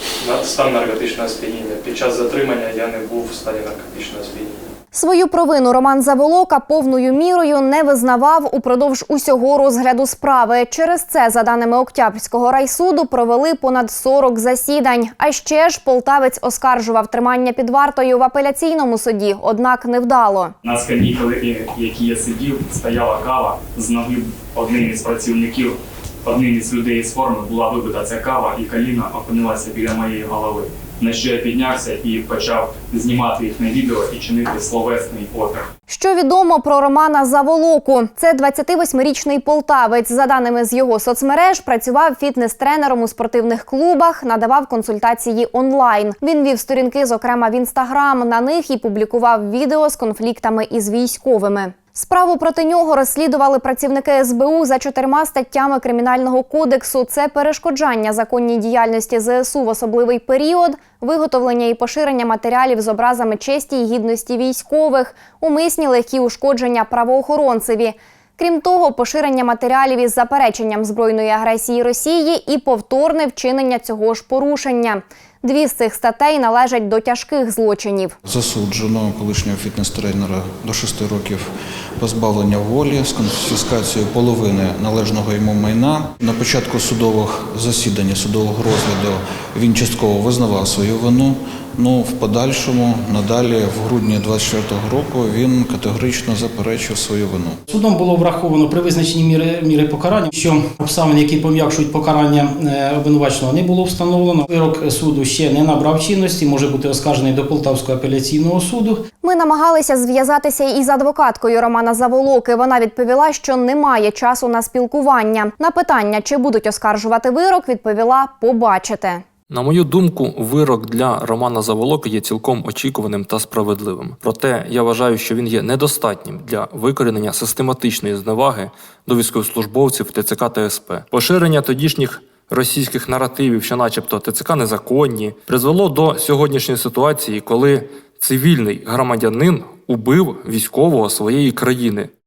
стан наркотичного сп'яніння. Під час затримання я не був в стані наркотичного сп'яніння. Свою провину Роман Заволока повною мірою не визнавав упродовж усього розгляду справи. Через це, за даними Октябрського райсуду, провели понад 40 засідань. А ще ж полтавець оскаржував тримання під вартою в апеляційному суді, однак невдало. На скальній колині, в якій я сидів, стояла кава. З ноги одним із працівників, одним із людей з форми була вибита ця кава, і коліна опинилася біля моєї голови. На що я піднявся і почав знімати їх на відео і чинити словесний опір. Що відомо про Романа Заволоку? Це 28-річний полтавець. За даними з його соцмереж, працював фітнес-тренером у спортивних клубах, надавав консультації онлайн. Він вів сторінки, зокрема в інстаграм. На них і публікував відео з конфліктами із військовими. Справу проти нього розслідували працівники СБУ за чотирма статтями кримінального кодексу. Це перешкоджання законній діяльності ЗСУ в особливий період, виготовлення і поширення матеріалів з образами честі і гідності військових, умисні легкі ушкодження правоохоронцеві. Крім того, поширення матеріалів із запереченням збройної агресії Росії і повторне вчинення цього ж порушення. Дві з цих статей належать до тяжких злочинів. Засуджено колишнього фітнес-тренера до 6 років позбавлення волі з конфіскацією половини належного йому майна. На початку судових засідань, судового розгляду він частково визнавав свою вину. Ну, в подальшому, надалі, в грудні 24-го року, він категорично заперечив свою вину. Судом було враховано при визначенні міри, міри покарання, що обставини, які пом'якшують покарання е, обвинуваченого, не було встановлено. Вирок суду ще не набрав чинності, може бути оскаржений до Полтавського апеляційного суду. Ми намагалися зв'язатися із адвокаткою Романа Заволоки. Вона відповіла, що немає часу на спілкування. На питання, чи будуть оскаржувати вирок, відповіла побачите. На мою думку, вирок для Романа Заволоки є цілком очікуваним та справедливим. Проте я вважаю, що він є недостатнім для викорінення систематичної зневаги до військовослужбовців ТЦК та СП. Поширення тодішніх російських наративів, що, начебто, ТЦК незаконні, призвело до сьогоднішньої ситуації, коли цивільний громадянин убив військового своєї країни.